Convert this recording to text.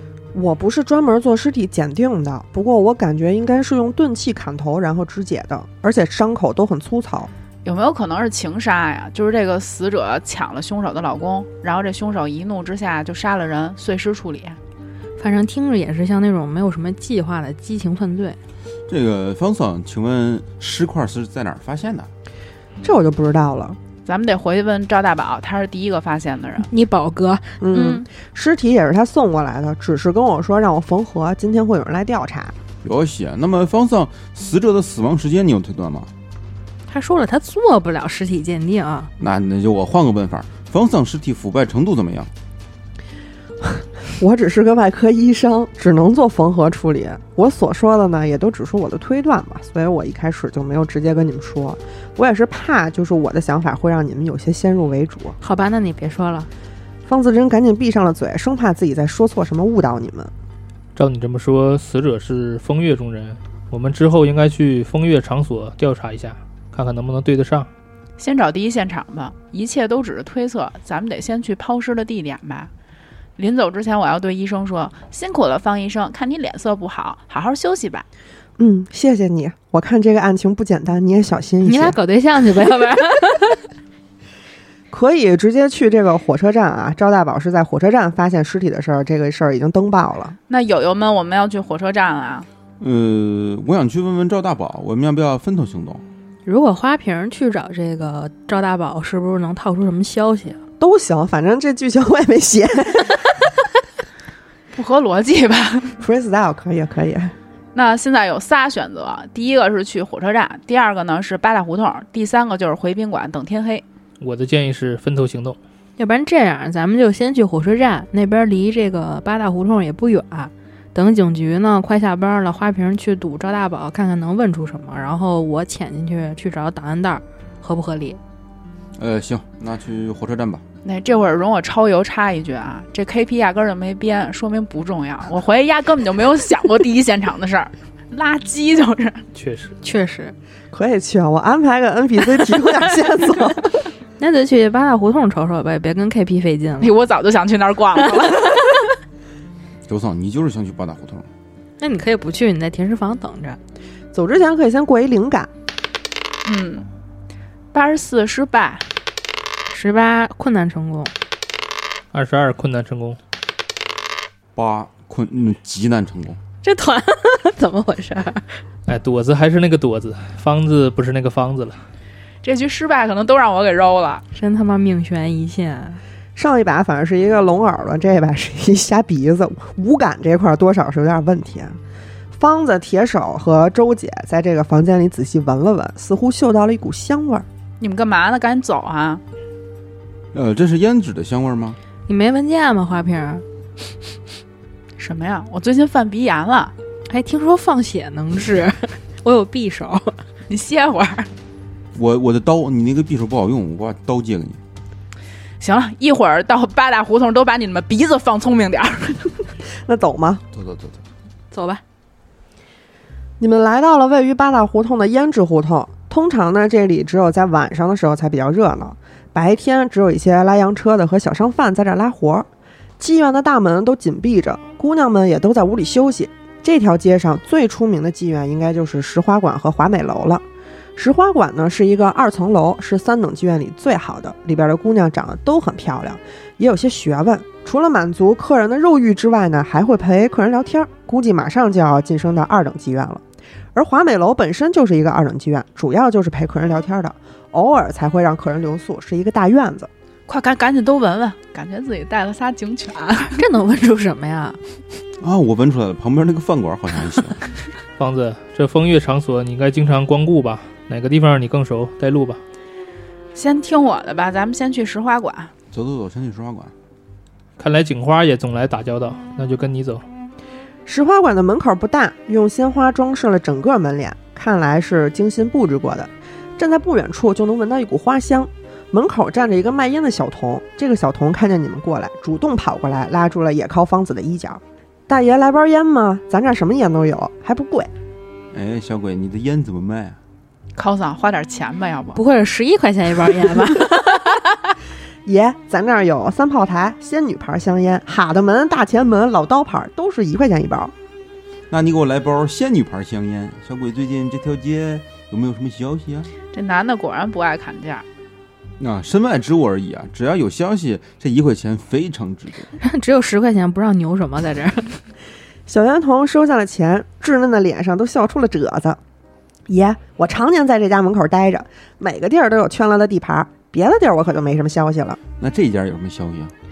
我不是专门做尸体鉴定的，不过我感觉应该是用钝器砍头然后肢解的，而且伤口都很粗糙。有没有可能是情杀呀？就是这个死者抢了凶手的老公，然后这凶手一怒之下就杀了人，碎尸处理。反正听着也是像那种没有什么计划的激情犯罪。这个方桑，请问尸块是在哪儿发现的？这我就不知道了。咱们得回去问赵大宝，他是第一个发现的人。你宝哥，嗯，尸体也是他送过来的，只是跟我说让我缝合，今天会有人来调查。有写。那么方向死者的死亡时间，你有推断吗？他说了他做不了尸体鉴定，啊那那就我换个问法，方向尸体腐败程度怎么样？我只是个外科医生，只能做缝合处理。我所说的呢，也都只是我的推断嘛，所以我一开始就没有直接跟你们说。我也是怕，就是我的想法会让你们有些先入为主。好吧，那你别说了。方自珍赶紧闭上了嘴，生怕自己再说错什么误导你们。照你这么说，死者是风月中人，我们之后应该去风月场所调查一下，看看能不能对得上。先找第一现场吧，一切都只是推测，咱们得先去抛尸的地点吧。临走之前，我要对医生说：“辛苦了，方医生，看你脸色不好，好好休息吧。嗯，谢谢你。我看这个案情不简单，你也小心一你些俩。搞对象去吧， 要不然可以直接去这个火车站啊。赵大宝是在火车站发现尸体的事儿，这个事儿已经登报了。”那友友们，我们要去火车站了啊。呃，我想去问问赵大宝，我们要不要分头行动？如果花瓶去找这个赵大宝，是不是能套出什么消息？都行，反正这剧情我也没 写不合逻辑吧？ ，freestyle 啊可以可以。那现在有仨选择，第一个是去火车站，第二个呢是八大胡同，第三个就是回宾馆等天黑。我的建议是分头行动。要不然这样，咱们就先去火车站那边，离这个八大胡同也不远。等警局呢快下班了，花瓶去堵赵大宝，看看能问出什么。然后我潜进去去找档案袋儿，合不合理？呃，行，那去火车站吧。那这会儿容我超油插一句啊，这 KP 压根儿就没编，说明不重要。我怀疑压根本就没有想过第一现场的事儿，垃圾就是。确实，确实，可以去啊，我安排个 NPC 提供点线索。那就去八大胡同瞅瞅呗，别跟 KP 费劲了哎，。我早就想去那儿逛了。 周丧，你就是想去八大胡同。那你可以不去，你在停尸房等着。 走之前可以先过一灵感，嗯，八十四失败，十八困难成功，二十二困难成功，八困，嗯，极难成功。这 团怎么回事？哎，朵子还是那个朵子，方子不是那个方子了。这局失败可能都让我给揉了。真他妈命悬一线！上一把反正是一个聋耳朵，这一把是一瞎鼻子，五感这块儿多少是有点问题啊。方子、铁手和周姐在这个房间里仔细闻了闻，似乎嗅到了一股香味儿。你们干嘛呢？赶紧走啊！呃，这是胭脂的香味儿吗？你没闻见吗？花瓶儿，什么呀？我最近犯鼻炎了，哎，听说放血能治， 我有匕首。 你歇会儿。我我的刀，你那个匕首不好用，我把刀借给你。行了，一会儿到八大胡同都把你们鼻子放聪明点儿。那走吗？走走走走。走吧，你们来到了位于八大胡同的胭脂胡同。通常呢，这里只有在晚上的时候才比较热闹，白天只有一些拉洋车的和小商贩在这儿拉活儿。妓院的大门都紧闭着，姑娘们也都在屋里休息。这条街上最出名的妓院应该就是石花馆和华美楼了。石花馆呢是一个二层楼，是三等妓院里最好的，里边的姑娘长得都很漂亮，也有些学问。除了满足客人的肉欲之外呢，还会陪客人聊天儿。估计马上就要晋升到二等妓院了。而华美楼本身就是一个二等妓院，主要就是陪客人聊天的，偶尔才会让客人留宿，是一个大院子。快赶赶紧都闻闻，感觉自己带了仨警犬。 这能闻出什么呀？啊，我闻出来了，旁边那个饭馆好像还 行。方子，这风月场所你应该经常光顾吧？哪个地方你更熟？带路吧。先听我的吧，咱们先去石花馆。走走走，先去石花馆。看来警花也总来打交道，那就跟你走。石花馆的门口不大，用鲜花装饰了整个门脸，看来是精心布置过的。站在不远处就能闻到一股花香。门口站着一个卖烟的小童，这个小童看见你们过来，主动跑过来，拉住了野尻芳子的衣角：“大爷，来包烟吗？咱这儿什么烟都有，还不贵。哎，小鬼，你的烟怎么卖啊？高嫂，花点钱吧，要不不会是十一块钱一包烟吧？ 爷，咱这儿有三炮台、仙女牌香烟、哈德门、大前门、老刀牌，都是一块钱一包。那你给我来包仙女牌香烟。小鬼，最近这条街有没有什么消息啊？这男的果然不爱砍价。啊，身外之物而已啊，只要有消息，这一块钱非常值得。只有十块钱，不知道牛什么在这儿。 小圆童收下了钱，稚嫩的脸上都笑出了褶子。爷，我常年在这家门口待着，每个地儿都有圈了的地盘儿。别的地儿我可就没什么消息了。那这家有什么消息啊？